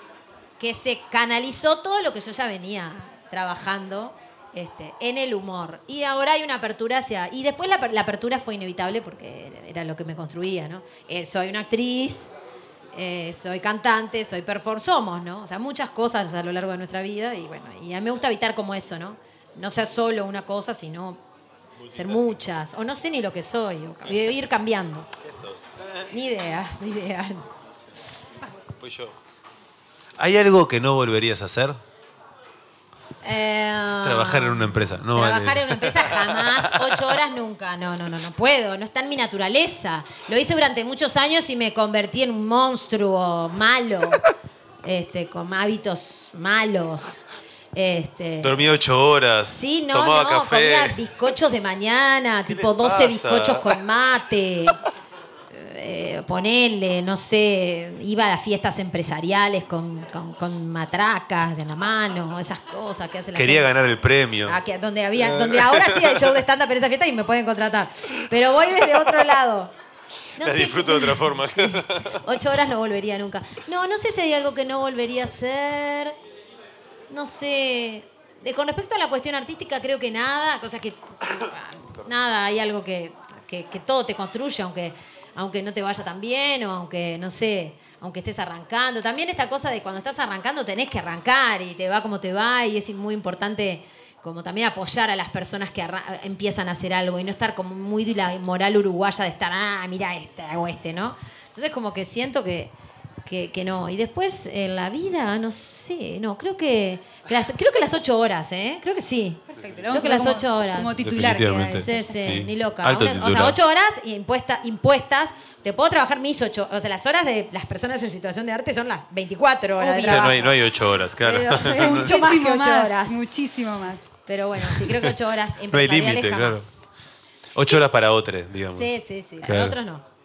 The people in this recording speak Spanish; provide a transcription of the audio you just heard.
que se canalizó todo lo que yo ya venía trabajando este, en el humor. Y ahora hay una apertura hacia... Y después la, aper- la apertura fue inevitable porque era lo que me construía, ¿no? Eh, soy una actriz, eh, soy cantante, soy performer, somos, ¿no? O sea, muchas cosas a lo largo de nuestra vida y bueno, y a mí me gusta evitar como eso, ¿no? No ser solo una cosa, sino ser muchas. O no sé ni lo que soy, o ir cambiando. Ni idea, ni idea. Pues yo. ¿Hay algo que no volverías a hacer? Eh, Trabajar en una empresa. No Trabajar vale. en una empresa jamás, ocho horas nunca. No, no, no, no puedo. No está en mi naturaleza. Lo hice durante muchos años y me convertí en un monstruo malo, este, con hábitos malos. Este, Dormía ocho horas. Sí, no, tomaba no, café. comía bizcochos de mañana, tipo les 12 pasa? bizcochos con mate. Eh, ponele, no sé, iba a las fiestas empresariales con, con- con matracas en la mano, esas cosas que hace la Quería gente. ganar el premio. Ah, que- donde había, donde ahora sí hay show de stand-up en esa fiesta y me pueden contratar. Pero voy desde otro lado. No Las sé, disfruto de otra forma. Ocho horas no volvería nunca. No, no sé si hay algo que no volvería a hacer. No sé. De- con respecto a la cuestión artística, creo que nada. Cosa que. Nada, hay algo que, que, todo te construye, aunque, aunque no te vaya tan bien o aunque, no sé, aunque estés arrancando. También esta cosa de cuando estás arrancando tenés que arrancar y te va como te va y es muy importante como también apoyar a las personas que empiezan a hacer algo y no estar como muy de la moral uruguaya de estar, ah, mira este o este, ¿no? Entonces como que siento que, que, que no. Y después en la vida, no sé, no, creo que, que las, creo que las ocho horas, ¿eh? Creo que sí. Perfecto, Creo vamos que a las como- ocho horas. Como titular. Sí, sí, Sí. ni loca. Alto Una- o sea, ocho horas impuesta, impuestas. Te puedo trabajar mis ocho. O sea, las horas de las personas en situación de arte son las 24 horas de trabajo. no, hay, no hay ocho horas, claro. Pero- mucho más que Muchísimo ocho más, horas. Muchísimo más. Pero bueno, sí, creo que ocho horas no hay límite, jamás. claro. Ocho horas para otros, digamos. Sí, sí, sí. Claro. Otros no.